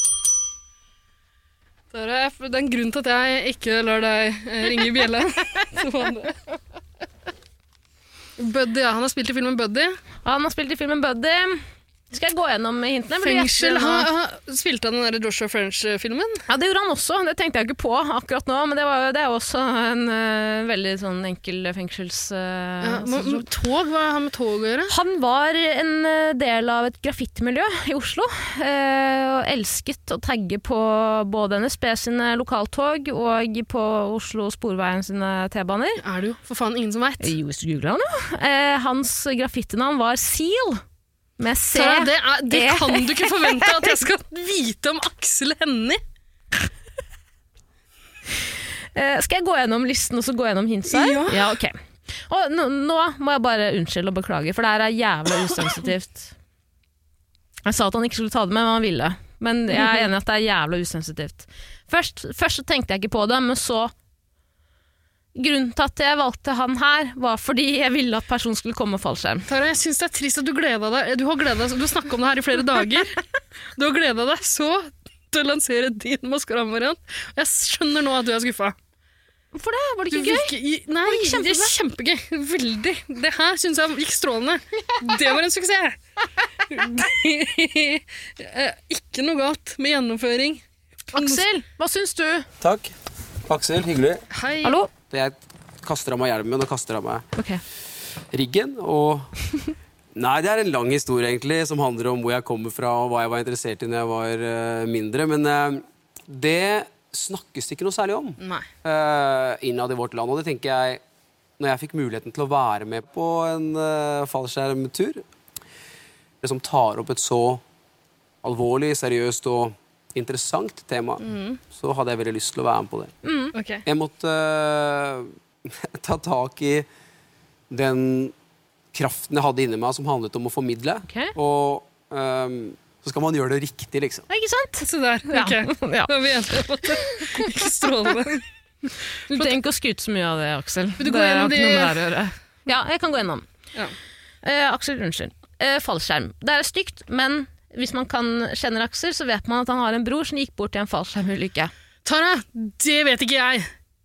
Det er, det er en grunn til at jeg ikke lar deg eh, ringe i bjella. Så var det. Buddy, ja. Han har spilt i filmen Buddy. Han har spilt i filmen Buddy. Skal jeg gå gjennom hintene? Vil du gjette Fengsel. nå? Han, han spilte han den der Joshua French-filmen? Ja, det gjorde han også. Det tenkte jeg ikke på akkurat nå, men det, var, jo- det er jo også en øh, veldig sånn enkel fengsels... øh, Ja, men- situasjon. men tog? Hva har han med tog å gjøre? han var en øh, del av et graffitimiljø i Oslo, øh, og elsket å tagge på både NSB sine lokaltog og på Oslo Sporveien sine T-baner. er det jo for faen ingen som veit. Jo, hvis du googler han, jo. Eh, hans graffitinavn var Seal, med C. Det, er- det Eh. kan du ikke forvente at jeg skal vite om Aksel Hennie! Eh, skal jeg gå gjennom listen og så gå gjennom hints her? Ja. ok. Og nå, nå må jeg bare unnskylde og beklage, for det her er jævlig usensitivt. Jeg sa at han ikke skulle ta det med, men han ville. Men jeg er enig i at det er jævlig usensitivt. Først, først så tenkte jeg ikke på det, men så Grunnen til at jeg valgte han her, var fordi jeg ville at personen skulle komme med fallskjerm. Tara, jeg syns det er trist at du gleda deg Du har gledet deg, du har snakka om det her i flere dager. Du har gleda deg så til å lansere din Maskorama-variant. Og Jeg skjønner nå at du er skuffa. Hvorfor det? Var det Du ikke gøy? virker i- Nei, det ikke det er kjempegøy. Veldig. Det her syns jeg gikk strålende. Det var en suksess. Eh, Ikke noe galt med gjennomføring. Aksel, hva syns du? Takk. Aksel, hyggelig. Hei. Hallo? Da Jeg kaster av meg hjelmen og kaster av meg Ok. riggen. Og Nei, det er en lang historie egentlig som handler om hvor jeg kommer fra og hva jeg var interessert i når jeg var eh, mindre. Men eh, det snakkes det ikke noe særlig om Nei. eh, innad i vårt land. Og det tenker jeg når jeg fikk muligheten til å være med på en eh, fallskjermtur Det som tar opp et så alvorlig, seriøst og interessant tema, så hadde jeg veldig lyst til å være med på det. Mm, Ok. Jeg måtte øh, ta tak i den kraften jeg hadde inni meg som handlet om å formidle. Ok. Og øhm, så skal man gjøre det riktig, liksom. Ikke sant? Se der. Ja. Ok. Ja. Da er vi enige om at det gikk strålende. Du trenger ikke å skryte så mye av det, Aksel. du gå det gjennom ikke noe de- med det her å gjøre. Ja, jeg kan gå gjennom. Ja. Eh, Aksel, unnskyld. Eh, fallskjerm. Det er stygt, men hvis man kan kjenner Aksel, så vet man at han har en bror som gikk bort i en fallskjermulykke. Tara, det vet ikke jeg.